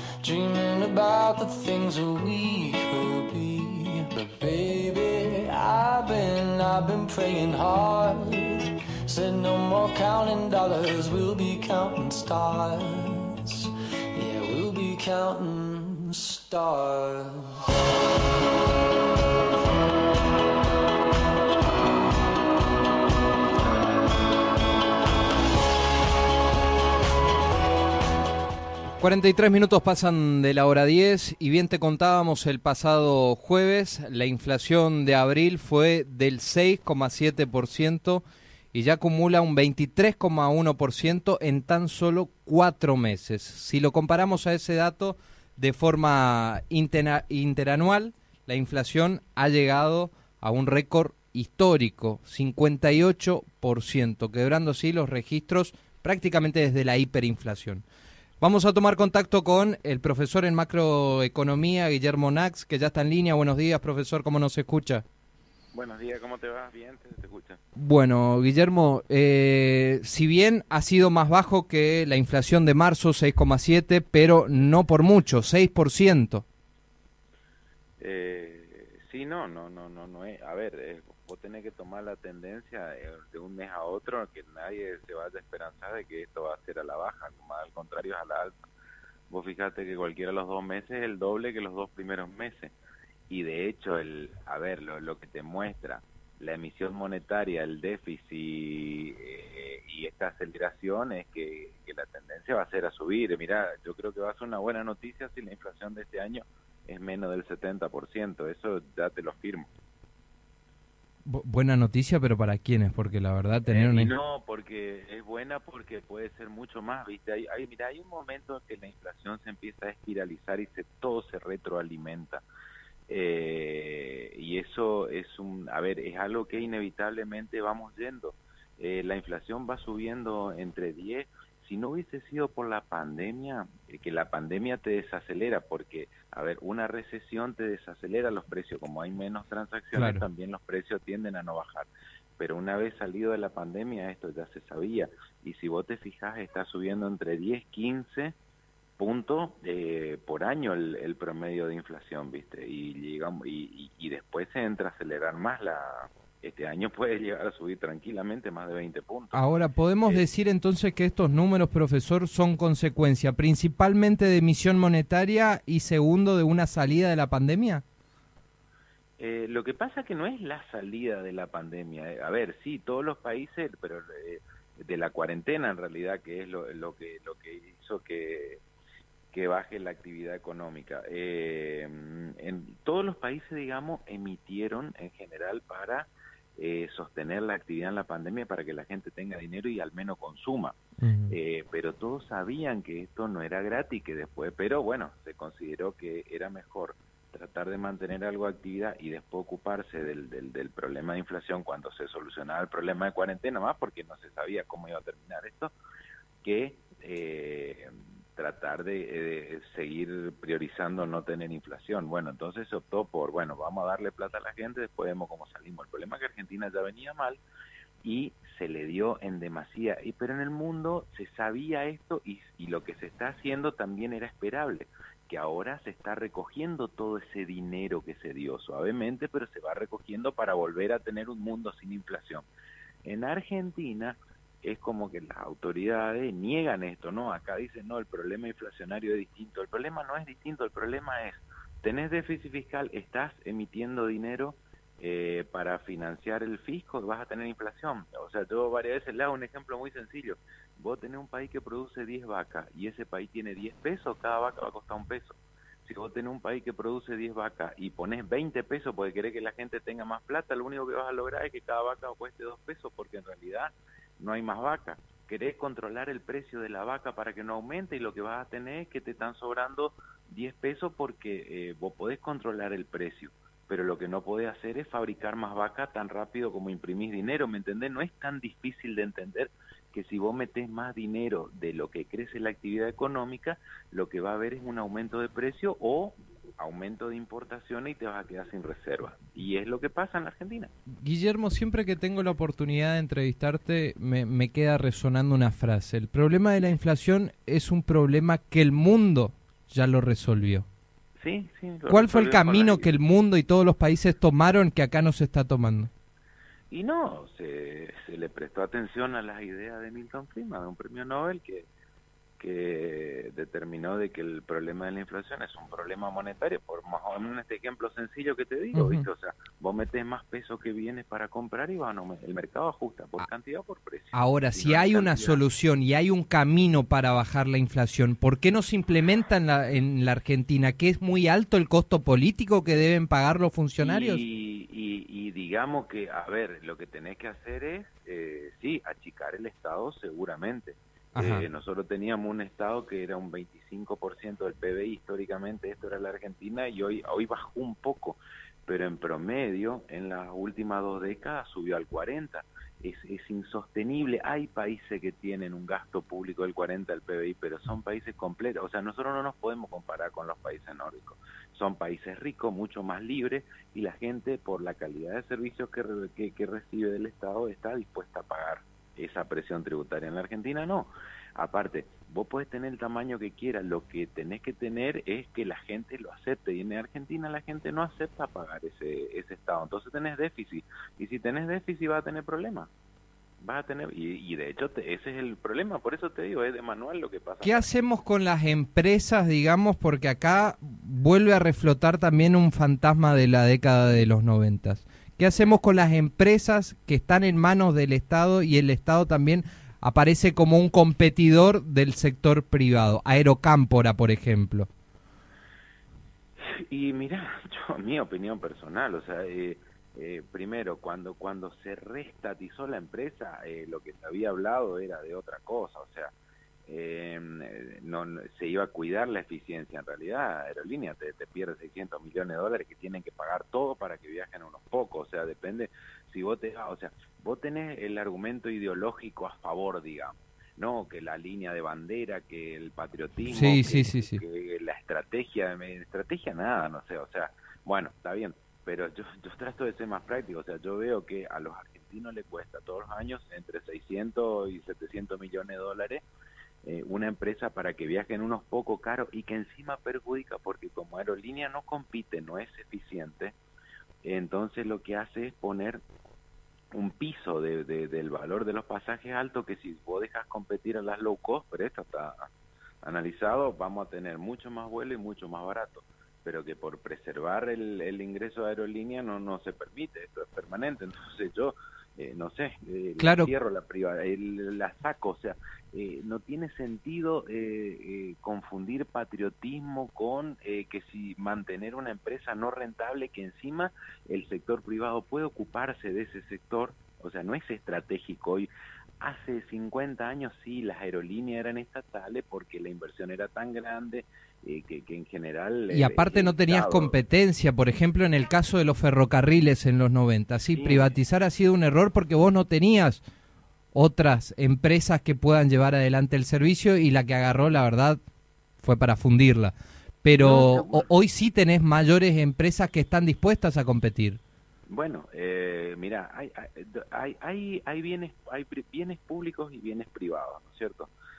dreaming about the things that we could be. But baby, I've been, I've been praying hard. Said no more counting dollars, we'll be counting stars. Yeah, we'll be counting stars. 43 minutos pasan de la hora 10 y bien te contábamos el pasado jueves, la inflación de abril fue del 6,7% y ya acumula un 23,1% en tan solo cuatro meses. Si lo comparamos a ese dato de forma interanual, la inflación ha llegado a un récord histórico, 58%, quebrando así los registros prácticamente desde la hiperinflación. Vamos a tomar contacto con el profesor en macroeconomía, Guillermo Nax, que ya está en línea. Buenos días, profesor, ¿cómo nos escucha? Buenos días, ¿cómo te va? Bien, te, escucha. Bueno, Guillermo, eh, si bien ha sido más bajo que la inflación de marzo, 6,7, pero no por mucho, 6%. Eh, sí, no, no, no, no, no es. A ver, es vos tenés que tomar la tendencia de un mes a otro, que nadie se vaya a esperanzar de que esto va a ser a la baja, como al contrario es a la alta. Vos fíjate que cualquiera de los dos meses es el doble que los dos primeros meses. Y de hecho, el a ver, lo, que te muestra la emisión monetaria, el déficit eh, y esta aceleración es que, que la tendencia va a ser a subir. Mira, yo creo que va a ser una buena noticia si la inflación de este año es menos del 70%. Eso ya te lo firmo buena noticia, pero ¿para quiénes? Porque la verdad tener eh, No, porque es buena porque puede ser mucho más, ¿viste? Hay, hay, mira, hay un momento en que la inflación se empieza a espiralizar y se, todo se retroalimenta. Eh, y eso es un, a ver, es algo que inevitablemente vamos yendo. Eh, la inflación va subiendo entre 10 si no hubiese sido por la pandemia, eh, que la pandemia te desacelera, porque, a ver, una recesión te desacelera los precios, como hay menos transacciones, también los precios tienden a no bajar. Pero una vez salido de la pandemia, esto ya se sabía, y si vos te fijas, está subiendo entre 10, 15 puntos eh, por año el, promedio de inflación, ¿viste? Y, llegamos, y, y después se entra a acelerar más la este año puede llegar a subir tranquilamente más de 20 puntos. Ahora, ¿podemos eh, decir entonces que estos números, profesor, son consecuencia principalmente de emisión monetaria y segundo de una salida de la pandemia? Eh, lo que pasa que no es la salida de la pandemia. Eh, a ver, sí, todos los países, pero de la cuarentena en realidad, que es lo, lo que lo que hizo que que baje la actividad económica. en todos los países, digamos, emitieron en general para eh, sostener la actividad en la pandemia para que la gente tenga dinero y al menos consuma. Eh, pero todos sabían que esto no era gratis, que después, pero bueno, se consideró que era mejor tratar de mantener algo de actividad y después ocuparse del, del, del, problema de inflación cuando se solucionaba el problema de cuarentena, más porque no se sabía cómo iba a terminar esto, que eh, tratar de, seguir priorizando no tener inflación. Bueno, entonces se optó por, bueno, vamos a darle plata a la gente, después vemos cómo salimos. El problema es que Argentina ya venía mal y se le dio en demasía. Y, pero en el mundo se sabía esto y lo que se está haciendo también era esperable, que ahora se está recogiendo todo ese dinero que se dio suavemente, pero se va recogiendo para volver a tener un mundo sin inflación. En Argentina es como que las autoridades niegan esto, ¿no? Acá dicen, no, el problema inflacionario es distinto. El problema no es distinto, el problema es, tenés déficit fiscal, estás emitiendo dinero eh, para financiar el fisco, vas a tener inflación. O sea, yo varias veces le hago un ejemplo muy sencillo. Vos tenés un país que produce 10 vacas y ese país tiene 10 pesos, cada vaca va a costar un peso. Si vos tenés un país que produce 10 vacas y pones 20 pesos porque querés que la gente tenga más plata, lo único que vas a lograr es que cada vaca cueste 2 pesos porque en realidad no hay más vaca. Querés controlar el precio de la vaca para que no aumente y lo que vas a tener es que te están sobrando 10 pesos porque eh, vos podés controlar el precio, pero lo que no podés hacer es fabricar más vaca tan rápido como imprimís dinero, ¿me entendés? No es tan difícil de entender que si vos metés más dinero de lo que crece la actividad económica, lo que va a haber es un aumento de precio o aumento de importaciones y te vas a quedar sin reservas. Y es lo que pasa en la Argentina. Guillermo, siempre que tengo la oportunidad de entrevistarte, me, me queda resonando una frase. El problema de la inflación es un problema que el mundo ya lo resolvió. Sí, sí. lo ¿Cuál fue el camino que el mundo y todos los países tomaron que acá no se está tomando? Y no, se, se le prestó atención a las ideas de Milton Friedman, de un premio Nobel que, que determinó de que el problema de la inflación es un problema monetario, por más o menos este ejemplo sencillo que te digo. ¿viste? O sea, vos metes más peso que vienes para comprar y bueno, el mercado ajusta por cantidad o por precio. Ahora, Si si no hay hay una solución y hay un camino para bajar la inflación, ¿por qué no se implementa en la, en la Argentina? ¿Que es muy alto el costo político que deben pagar los funcionarios? Y, y- y digamos que, a ver, lo que tenés que hacer es, eh, sí, achicar el Estado seguramente. Eh, nosotros teníamos un Estado que era un 25% del PBI históricamente, esto era la Argentina, y hoy, hoy bajó un poco, pero en promedio, en las últimas dos décadas subió al 40%. Es, es insostenible. Hay países que tienen un gasto público del 40 del PBI, pero son países completos. O sea, nosotros no nos podemos comparar con los países nórdicos. Son países ricos, mucho más libres, y la gente, por la calidad de servicios que, que recibe del Estado, está dispuesta a pagar esa presión tributaria. En la Argentina no. Aparte, vos podés tener el tamaño que quieras, lo que tenés que tener es que la gente lo acepte. Y en Argentina la gente no acepta pagar ese, ese Estado. Entonces tenés déficit. Y si tenés déficit vas a tener problemas. Vas a tener, y, de hecho te- ese es el problema, por eso te digo, es de manual lo que pasa. ¿Qué hacemos con las empresas, digamos, porque acá vuelve a reflotar también un fantasma de la década de los noventas? ¿Qué hacemos con las empresas que están en manos del Estado y el Estado también aparece como un competidor del sector privado? Aerocámpora, por ejemplo. Y mira, yo, mi opinión personal, o sea, eh, eh, primero, cuando, cuando se restatizó la empresa, eh, lo que se había hablado era de otra cosa, o sea, eh, no, no- se iba a cuidar la eficiencia. En realidad, Aerolínea te, te pierde 600 millones de dólares que tienen que pagar todo para que viajen unos pocos, o sea, depende si vos te, o sea, vos tenés el argumento ideológico a favor, digamos. No, que la línea de bandera, que el patriotismo, Sí, que- sí, sí, sí. que la estrategia, me- estrategia nada, no sé, o sea, bueno, está bien, pero yo, yo trato de ser más práctico, o sea, yo veo que a los argentinos le cuesta todos los años entre 600 y 700 millones de dólares eh, una empresa para que viajen unos poco caros y que encima perjudica porque como aerolínea no compite, no es eficiente, entonces lo que hace es poner un piso de, de- del valor de los pasajes alto que si vos dejas competir a las low cost, pero esto está analizado, vamos a tener mucho más vuelo y mucho más barato, pero que por preservar el, el ingreso de aerolínea no, no se permite, esto es permanente, entonces yo eh, no sé, eh, la Claro. cierro la privada, el- la saco, o sea, eh, no tiene sentido eh, eh, confundir patriotismo con eh, que si mantener una empresa no rentable que encima el sector privado puede ocuparse de ese sector, o sea, no es estratégico hoy. Hace 50 años sí, las aerolíneas eran estatales porque la inversión era tan grande eh, que, que en general... Y eh, aparte no tenías Estado- competencia, por ejemplo, en el caso de los ferrocarriles en los 90. Sí, Sí. privatizar ha sido un error porque vos no tenías otras empresas que puedan llevar adelante el servicio y la que agarró, la verdad, fue para fundirla. Pero No, hoy sí tenés mayores empresas que están dispuestas a competir. Bueno, eh, mira, hay, hay, hay, hay bienes, hay bienes públicos y bienes privados, ¿no es cierto?